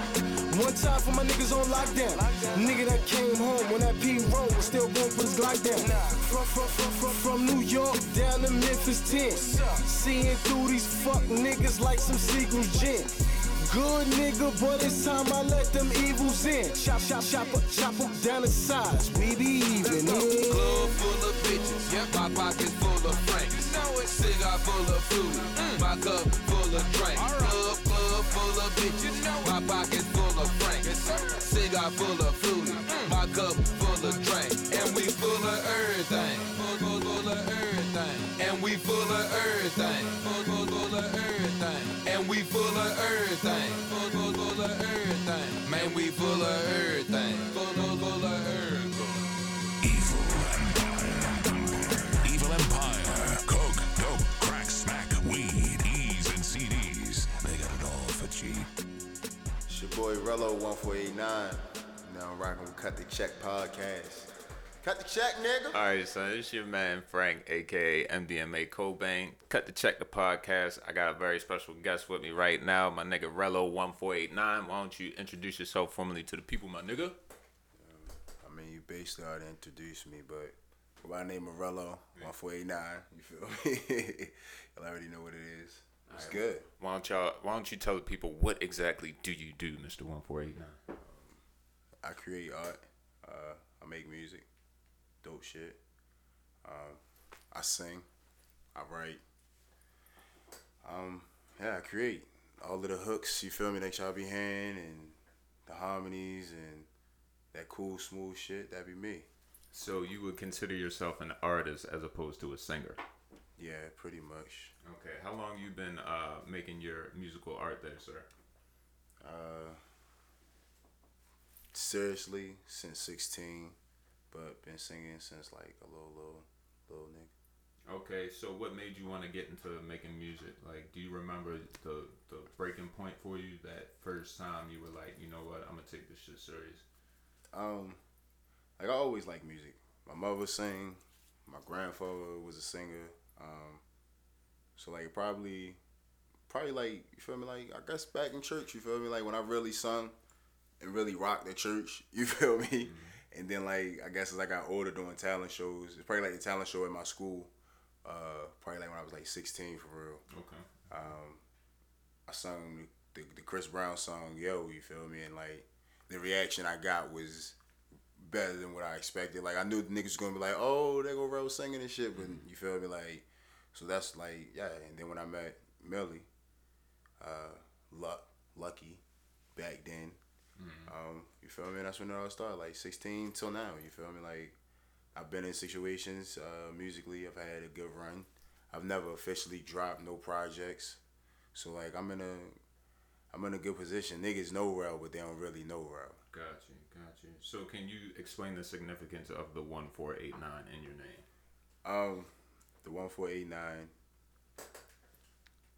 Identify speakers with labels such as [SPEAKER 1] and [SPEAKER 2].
[SPEAKER 1] One time for my niggas on lockdown. Nigga that came home when that P roll was still going for his Glock down. From, from, from, from, from New York down to Memphis 10. Seeing through these fuck niggas like some Seagram's gin. Good nigga, but it's time I let them evils in. Chop, chop, chop, up, chop down to size. We be even. Yeah.
[SPEAKER 2] Club full of bitches, yep, my pockets full of frank. Know it, cigar full of food, my cup full of drink. Club, club full of bitches, my pockets full of frank. Cigar full of food, my cup full of drink. And we full of everything, full, full, full of everything. And we full of everything, full, full, full of everything. We full of everything, full, full, full of everything. Man, we full of everything, full, full, full of everything.
[SPEAKER 3] Evil Empire. Coke, dope, crack, smack, weed, E's, and CDs. They got it all for cheap.
[SPEAKER 4] It's your boy Rello 1489. Now I'm rocking with Cut the Check podcast. Cut the check, nigga.
[SPEAKER 5] All right, son. this your man Frank, aka MDMA Cobain. Cut the check the podcast. I got a very special guest with me right now, my nigga Rello one four eight nine. Why don't you introduce yourself formally to the people, my nigga?
[SPEAKER 4] I mean, you basically already introduced me, but my name Morello, 1489. You feel me? Y'all already know what it is. It's
[SPEAKER 5] Alright,
[SPEAKER 4] good.
[SPEAKER 5] Why don't y'all? Why don't you tell the people what exactly do you do, Mister One Four Eight Nine?
[SPEAKER 4] I create art. Uh, I make music. Dope shit. Um, I sing. I write. Um, yeah, I create all of the hooks. You feel me? That y'all be hearing and the harmonies and that cool smooth shit. That be me.
[SPEAKER 5] So you would consider yourself an artist as opposed to a singer?
[SPEAKER 4] Yeah, pretty much.
[SPEAKER 5] Okay. How long you been uh, making your musical art there, sir?
[SPEAKER 4] Uh, seriously, since 16, but been singing since like a little, little, little nigga.
[SPEAKER 5] Okay, so what made you want to get into making music? Like, do you remember the the breaking point for you that first time you were like, you know what, I'm gonna take this shit serious?
[SPEAKER 4] Um, like I always like music. My mother sang. My grandfather was a singer. Um, so like probably, probably like you feel me? Like I guess back in church, you feel me? Like when I really sung and really rocked the church, you feel me? And then like I guess as I got older doing talent shows, it's probably like the talent show at my school. Uh, probably like when I was like 16 for real.
[SPEAKER 5] Okay.
[SPEAKER 4] Um, I sung the, the, Chris Brown song "Yo," you feel me? And like the reaction I got was better than what I expected. Like I knew the niggas was gonna be like, "Oh, they go Rose singing and shit," but you feel me? Like, so that's like, yeah. And then when I met Millie, uh, Luck, Lucky, back then, um, you feel me? That's when it all started. Like 16 till now, you feel me? Like I've been in situations uh, musically. I've had a good run. I've never officially dropped no projects. So like I'm in a I'm in a good position. Niggas know Rel, but they don't really know Rel.
[SPEAKER 5] Got you, got you. So can you explain the significance of the one four eight nine in your name?
[SPEAKER 4] Um, the one four eight nine.